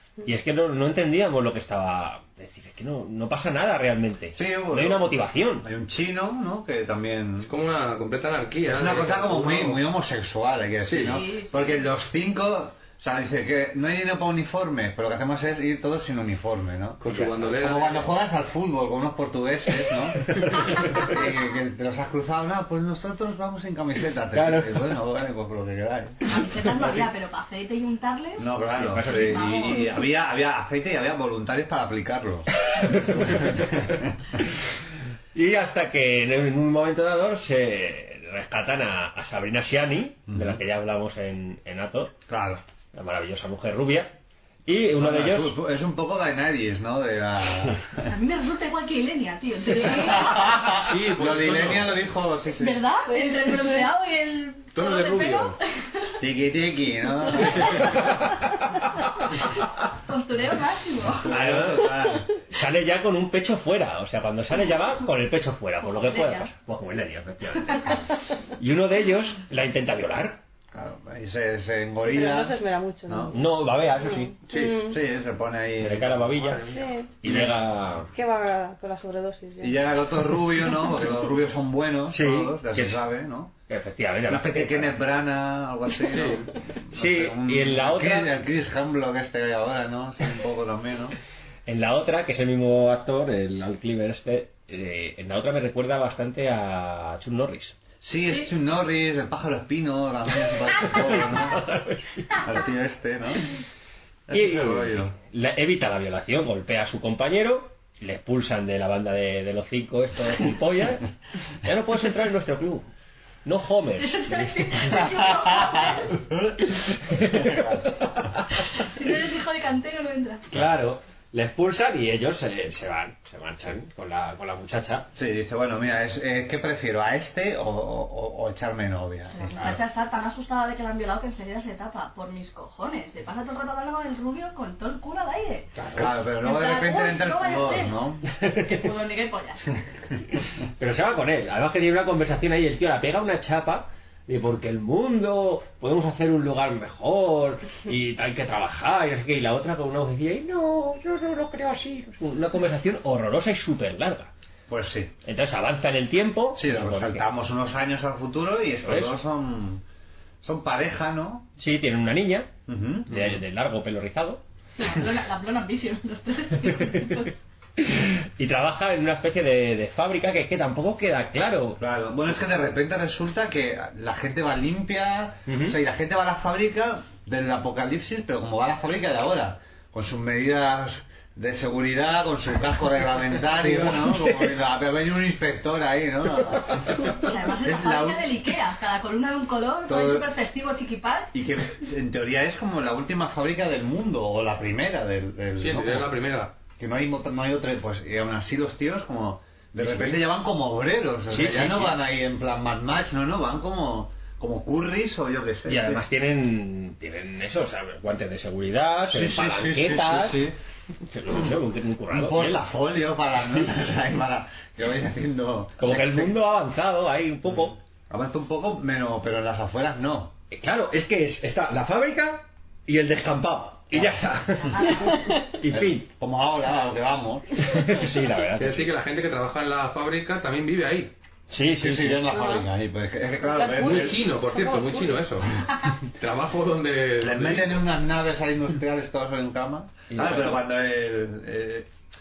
y es que no, no entendíamos lo que estaba... Es decir, es que no, no pasa nada realmente. Sí, no bueno. hay una motivación. Hay un chino, ¿no? Que también... Es como una completa anarquía. Es una ¿eh? cosa como muy, muy homosexual, hay que decir, Sí. ¿no? Sí, sí. Porque los cinco, o sea, dice que no hay dinero para uniformes, pero lo que hacemos es ir todos sin uniforme, ¿no? Con su bandolera. Como cuando juegas al fútbol con unos portugueses, ¿no? que, que te los has cruzado, no, pues nosotros vamos en camiseta. Te Claro. dices, bueno, vale, pues lo que queráis. Camisetas no había, pero para aceite y untarles... No, claro, Sí, sí, sí. y, y había, había aceite y había voluntarios para aplicarlo. Y hasta que en en un momento dado se rescatan a, a Sabrina Siani, de la que ya hablamos en, en Ator, Claro. la maravillosa mujer rubia, y uno de Bueno, ellos... es, un- es un poco Daenerys, ¿no? De la... A mí me resulta igual que Ilenia, tío. Sí. Sí, pues, pues, por Lo de el tono. Ilenia lo dijo, sí, sí. ¿Verdad? Sí, Entre sí, el bronceado y el... Tono color de del rubio. Tiki tiki, ¿no? pelo, Postureo máximo. Claro, total. Sale ya con un pecho fuera, o sea, cuando sale ya va con el pecho fuera, por lo que pueda Joder, ya. pasar. Pues como Ilenia, efectivamente. Y uno de ellos la intenta violar. Claro, ahí se, se Sí, pero engorila. no se esmera mucho, ¿no? Mm. No, babea, eso sí. Sí, sí, se pone ahí. Se le cae la babilla. Sí. Y llega. ¿Qué va con la sobredosis? ya? Y llega el otro rubio, ¿no? Porque los rubios son buenos, Sí. todos, ya Que se es- sabe, ¿no? Efectivamente. Una la especie de Kenneth Branagh, algo así, ¿no? No Sí, y en la otra- Chris- el Chris Hemlock este que hay ahora, ¿no? Sí, un poco también, ¿no? En la otra, que es el mismo actor, el Al Cleaver este, eh, en la otra me recuerda bastante a Chuck Norris. Sí, es Chuck Norris, el pájaro espino, también se parece un poco, ¿no? Al tío este, ¿no? Ese Y- es el rollo. La- evita la violación, golpea a su compañero le expulsan de la banda de, de los cinco estos pollas, ya no puedes entrar en nuestro club. No Homer. Si no eres hijo de cantero, no entras. Claro, le expulsan y ellos se, se van, se marchan con la, con la muchacha. Sí, dice, bueno, mira, es, eh, ¿qué prefiero? ¿A este o, o- o- o echarme novia? La muchacha está tan asustada de que la han violado que enseguida se tapa. Por mis cojones. Se pasa todo el rato hablando con el rubio con todo el culo al aire. Claro, pero luego de En plan, repente "Uy, le entra el no vaya a pudor, ser". ¿no? Que pudor ni que pollas. Pero se va con él. Además que tiene una conversación ahí, el tío la pega una chapa de porque el mundo, podemos hacer un lugar mejor y hay que trabajar y no sé qué. Y la otra con una voz decía, "Ay, no, yo no lo creo así. Una conversación horrorosa y súper larga. Pues sí. Entonces avanza en el tiempo. Sí, se nos supone que- saltamos unos años al futuro y estos Eso es. dos son, son pareja, ¿no? Sí, tienen una niña de, de largo pelo rizado La plona, la plona ambición, los tres. y trabaja en una especie de, de fábrica que es que tampoco queda claro. Claro, bueno, es que de repente resulta que la gente va limpia, o sea, y la gente va a la fábrica del apocalipsis, pero como va a la fábrica de ahora, con sus medidas de seguridad, con su casco reglamentario, ¿no? Como que va a venir un inspector ahí, ¿no? Y además es, Es la la fábrica un- del Ikea. Cada columna de un color, todo Todo- es súper festivo, chiquipal. Y que en teoría es como la última fábrica del mundo, o la primera del... del Sí, en ¿no? teoría es la primera. Que no hay, mot- no hay otra, pues, y aún así los tíos como... De repente ya van como obreros, o Sí, sea, ya sí, no sí. van ahí en plan Mad Max, no, no, van como... Como curris o yo qué sé. Y además tienen, tienen eso, o sea, guantes de seguridad, se ven palanquetas, sí, sí, se- no sé, un, un sí. Un currado. portafolio para las notas ahí, para que vaya haciendo... Como que el mundo ha avanzado ahí un poco. Avanza un poco, menos, pero en las afueras no. Eh, Mm. Claro, es que es- está la fábrica y el descampado. Y ya está. y fin. Como ahora, a lo que vamos. sí, la verdad. Es decir, que la gente que trabaja en la fábrica también vive ahí. Sí, sí, Sí, sí, yo en la fábrica ahí, pues, es que claro... ves- Muy ves- chino, por cierto, muy chino eso. Trabajo donde... Les donde- meten en unas naves ahí industriales todos en cama. Sí, Claro, claro. pero cuando el, eh,